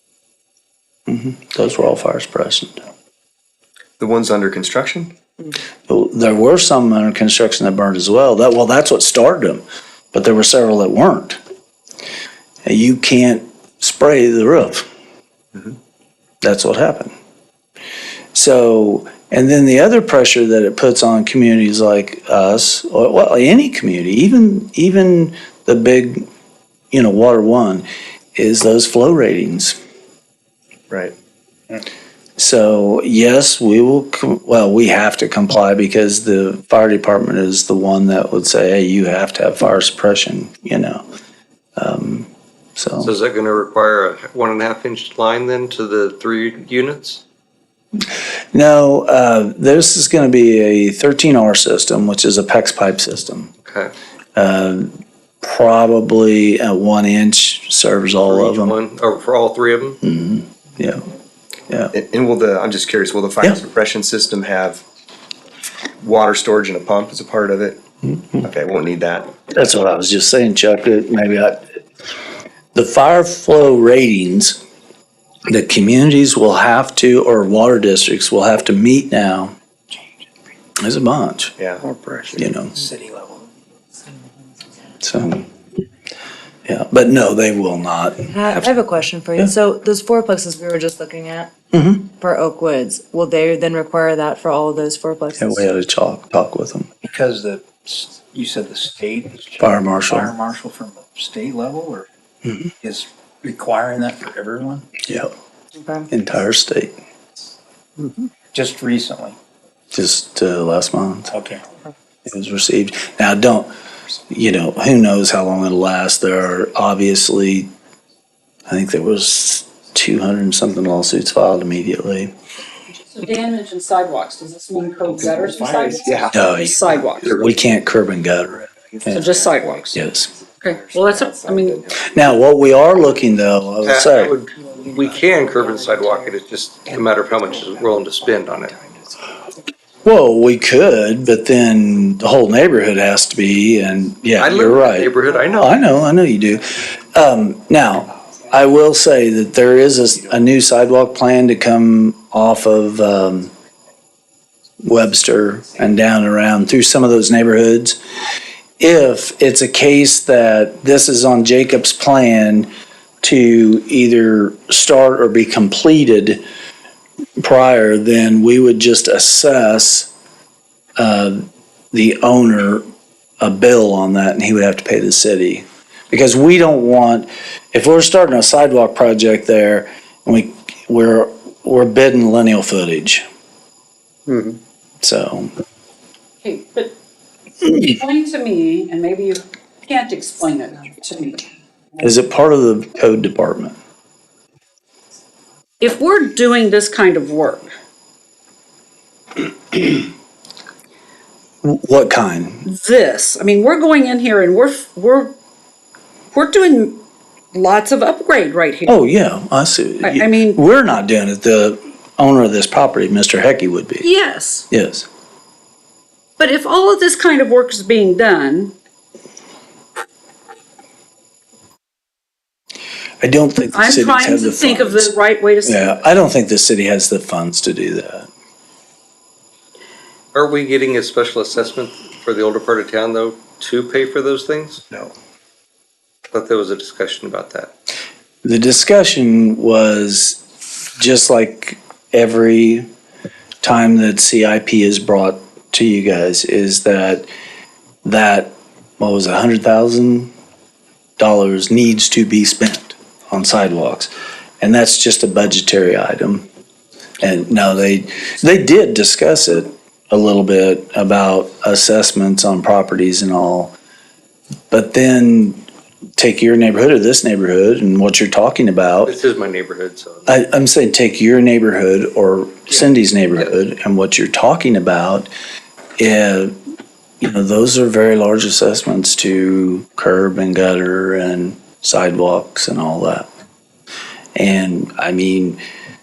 hmm Those were all fire suppressant. The ones under construction? Well, There were some under construction that burned as well. That, well, that's what started them, but there were several that weren't. And you can't spray the roof. That's what happened. So, and then the other pressure that it puts on communities like us, or well, any community, even, even the big, you know, Water One, is those flow ratings. Right. So yes, we will, com- well, we have to comply because the fire department is the one that would say, hey, you have to have fire suppression, you know? Um, So So, is that gonna require a one and a half inch line then to the three units? no, uh, this is gonna be a thirteen R system, which is a PEX pipe system. Okay. Uh, Probably a one inch serves all For of each them, one- Or for all three of them? yeah. And, and will the, I'm just curious, will the Yeah. fire suppression system have water storage and a pump as a part of it? Mm-hmm. Okay, won't need that. That's what I was just saying, Chuck, that maybe I, the fire flow ratings that communities will have to, or water districts will have to meet now is a bunch, Yeah. you know? City level. So, yeah, but no, they will not. I I have a question for you. So those fourplexes we were just looking at for Oak Woods, will they then require that for all of those And fourplexes? we had to talk, talk with them. Because the, s- you said the state. is- Fire marshal. Mm-hmm. Fire marshal from the state level or is requiring that for everyone? Yep. Okay. Entire state, Just recently, just uh, last month. okay. it was received. Now, don't, you know, who knows how long it'll last. There are obviously, I think there was 200 and something lawsuits filed immediately. So Dan mentioned sidewalks, does this mean code gutters and sidewalks? Uh, Yeah. No, you- Sidewalks, Uh, We can't curb and gutter it, so just sidewalks. yes. Okay, well, that's, I mean, Now, what we are looking though, I would That- say, that Uh, would- We can curb and sidewalk it, it's just a matter of how much is willing to spend on it. well, we could, but then the whole neighborhood has to be, and yeah, I you're live in that right. neighborhood, I know. I know, I know you do. Um, now, I will say that there is a, s- a new sidewalk plan to come off of, um, Webster and down around through some of those neighborhoods. If it's a case that this is on Jacob's plan to either start or be completed prior, then we would just assess, uh, the owner a bill on that and he would have to pay the city. Because we don't want, if we're starting a sidewalk project there and we, we're, we're bidding lineal footage. So, okay, but explain to me, and maybe you can't explain it to me. is it part of the code department? If we're doing this kind of work, What kind? this, I mean, we're going in here and we're, we're, we're doing lots of upgrade right here. Oh, yeah, I see. I- I mean- We're not doing it. The owner of this property, Mr. Hecky would be. Yes. Yes. But if all of this kind of work is being done, I don't think the I'm cities trying have to the think of funds. the right way to say Yeah, I don't think the city has the funds to do that. Are we getting a special assessment for the older part of town though, to pay for those things? No. Thought there was a discussion about that. The discussion was just like every time that CIP is brought to you guys is that that what was a hundred thousand dollars needs to be spent on sidewalks, and that's just a budgetary item. And no, they they did discuss it a little bit about assessments on properties and all, but then take your neighborhood or this neighborhood and what you're talking about This is my neighborhood, so. I, I'm saying take your neighborhood or Cindy's neighborhood and what you're talking about, eh, you know, those are very large assessments to curb and gutter and sidewalks and all that. And I mean,